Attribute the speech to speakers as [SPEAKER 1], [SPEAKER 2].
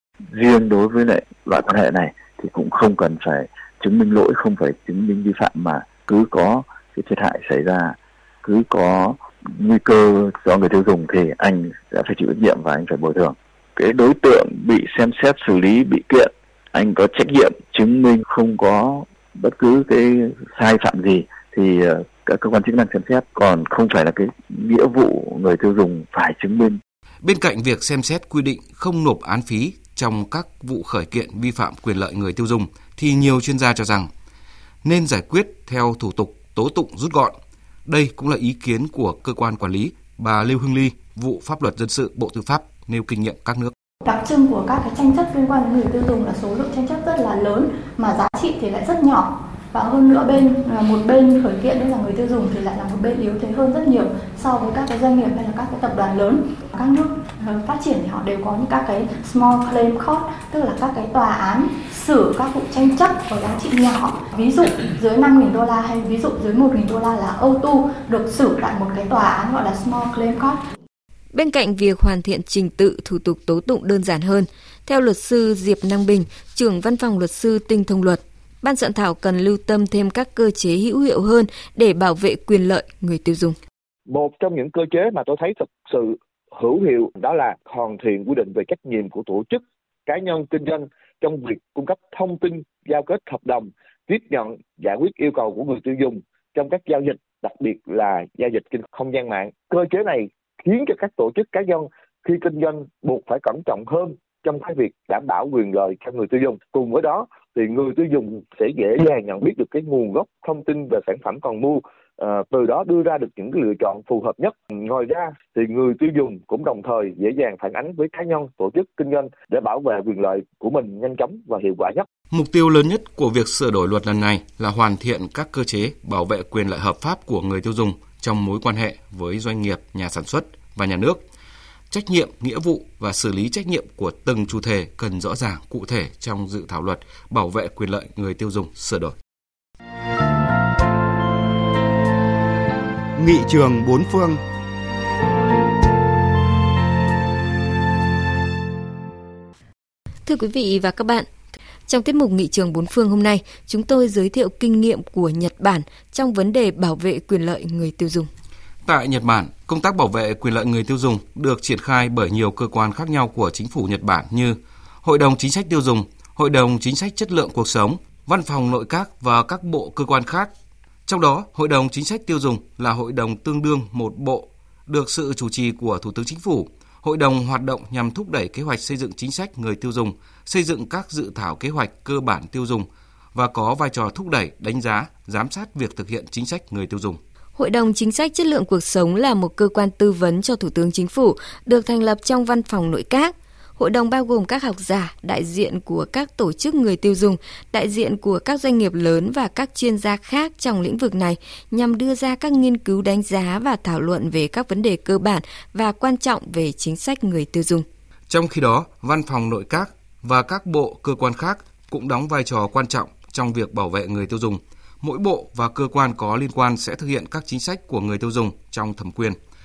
[SPEAKER 1] riêng đối với lại loại quan hệ này thì cũng không cần phải chứng minh lỗi, không phải chứng minh vi phạm mà cứ có cái thiệt hại xảy ra, cứ có nguy cơ do người tiêu dùng thì anh sẽ phải chịu trách nhiệm và anh phải bồi thường cái đối tượng bị xem xét xử lý, bị kiện, anh có trách nhiệm chứng minh không có bất cứ cái sai phạm gì thì ờ, các cơ quan chức năng xem xét còn không phải là cái nghĩa vụ người tiêu dùng phải chứng minh.
[SPEAKER 2] Bên cạnh việc xem xét quy định không nộp án phí trong các vụ khởi kiện vi phạm quyền lợi người tiêu dùng, thì nhiều chuyên gia cho rằng nên giải quyết theo thủ tục tố tụng rút gọn. Đây cũng là ý kiến của cơ quan quản lý bà Lưu Hương Ly, vụ pháp luật dân sự Bộ Tư pháp nêu kinh nghiệm các nước.
[SPEAKER 3] Đặc trưng của các cái tranh chấp liên quan đến người tiêu dùng là số lượng tranh chấp rất là lớn mà giá trị thì lại rất nhỏ và hơn nữa bên à, một bên khởi kiện đó là người tiêu dùng thì lại là một bên yếu thế hơn rất nhiều so với các cái doanh nghiệp hay là các cái tập đoàn lớn. Các nước ờ, phát triển thì họ đều có những các cái small claim court tức là các cái tòa án xử các vụ tranh chấp có giá trị nhỏ ví dụ dưới 5.000 đô la hay ví dụ dưới 1.000 đô la là ô tu được xử tại một cái tòa án gọi là small claim court
[SPEAKER 4] Bên cạnh việc hoàn thiện trình tự thủ tục tố tụng đơn giản hơn, theo luật sư Diệp Năng Bình, trưởng văn phòng luật sư Tinh Thông Luật, ban soạn thảo cần lưu tâm thêm các cơ chế hữu hiệu hơn để bảo vệ quyền lợi người tiêu dùng.
[SPEAKER 5] Một trong những cơ chế mà tôi thấy thực sự hữu hiệu đó là hoàn thiện quy định về trách nhiệm của tổ chức, cá nhân kinh doanh trong việc cung cấp thông tin, giao kết hợp đồng, tiếp nhận, giải quyết yêu cầu của người tiêu dùng trong các giao dịch, đặc biệt là giao dịch trên không gian mạng cơ chế này khiến cho các tổ chức cá nhân khi kinh doanh buộc phải cẩn trọng hơn trong cái việc đảm bảo quyền lợi cho người tiêu dùng cùng với đó thì người tiêu dùng sẽ dễ dàng nhận biết được cái nguồn gốc thông tin về sản phẩm còn mua à, từ đó đưa ra được những cái lựa chọn phù hợp nhất ngoài ra thì người tiêu dùng cũng đồng thời dễ dàng phản ánh với cá nhân tổ chức kinh doanh để bảo vệ quyền lợi của mình nhanh chóng và hiệu quả nhất
[SPEAKER 2] Mục tiêu lớn nhất của việc sửa đổi luật lần này là hoàn thiện các cơ chế bảo vệ quyền lợi hợp pháp của người tiêu dùng trong mối quan hệ với doanh nghiệp, nhà sản xuất và nhà nước. Trách nhiệm, nghĩa vụ và xử lý trách nhiệm của từng chủ thể cần rõ ràng, cụ thể trong dự thảo luật bảo vệ quyền lợi người tiêu dùng sửa đổi.
[SPEAKER 6] Nghị trường bốn phương
[SPEAKER 4] Thưa quý vị và các bạn, trong tiết mục Nghị trường bốn phương hôm nay, chúng tôi giới thiệu kinh nghiệm của Nhật Bản trong vấn đề bảo vệ quyền lợi người tiêu dùng.
[SPEAKER 2] Tại Nhật Bản, công tác bảo vệ quyền lợi người tiêu dùng được triển khai bởi nhiều cơ quan khác nhau của chính phủ Nhật Bản như Hội đồng Chính sách tiêu dùng, Hội đồng Chính sách chất lượng cuộc sống, Văn phòng nội các và các bộ cơ quan khác. Trong đó, Hội đồng Chính sách tiêu dùng là hội đồng tương đương một bộ, được sự chủ trì của Thủ tướng Chính phủ. Hội đồng hoạt động nhằm thúc đẩy kế hoạch xây dựng chính sách người tiêu dùng, xây dựng các dự thảo kế hoạch cơ bản tiêu dùng và có vai trò thúc đẩy, đánh giá, giám sát việc thực hiện chính sách người tiêu dùng.
[SPEAKER 4] Hội đồng Chính sách Chất lượng Cuộc sống là một cơ quan tư vấn cho Thủ tướng Chính phủ, được thành lập trong văn phòng nội các. Hội đồng bao gồm các học giả, đại diện của các tổ chức người tiêu dùng, đại diện của các doanh nghiệp lớn và các chuyên gia khác trong lĩnh vực này nhằm đưa ra các nghiên cứu đánh giá và thảo luận về các vấn đề cơ bản và quan trọng về chính sách người tiêu dùng.
[SPEAKER 2] Trong khi đó, văn phòng nội các và các bộ cơ quan khác cũng đóng vai trò quan trọng trong việc bảo vệ người tiêu dùng. Mỗi bộ và cơ quan có liên quan sẽ thực hiện các chính sách của người tiêu dùng trong thẩm quyền.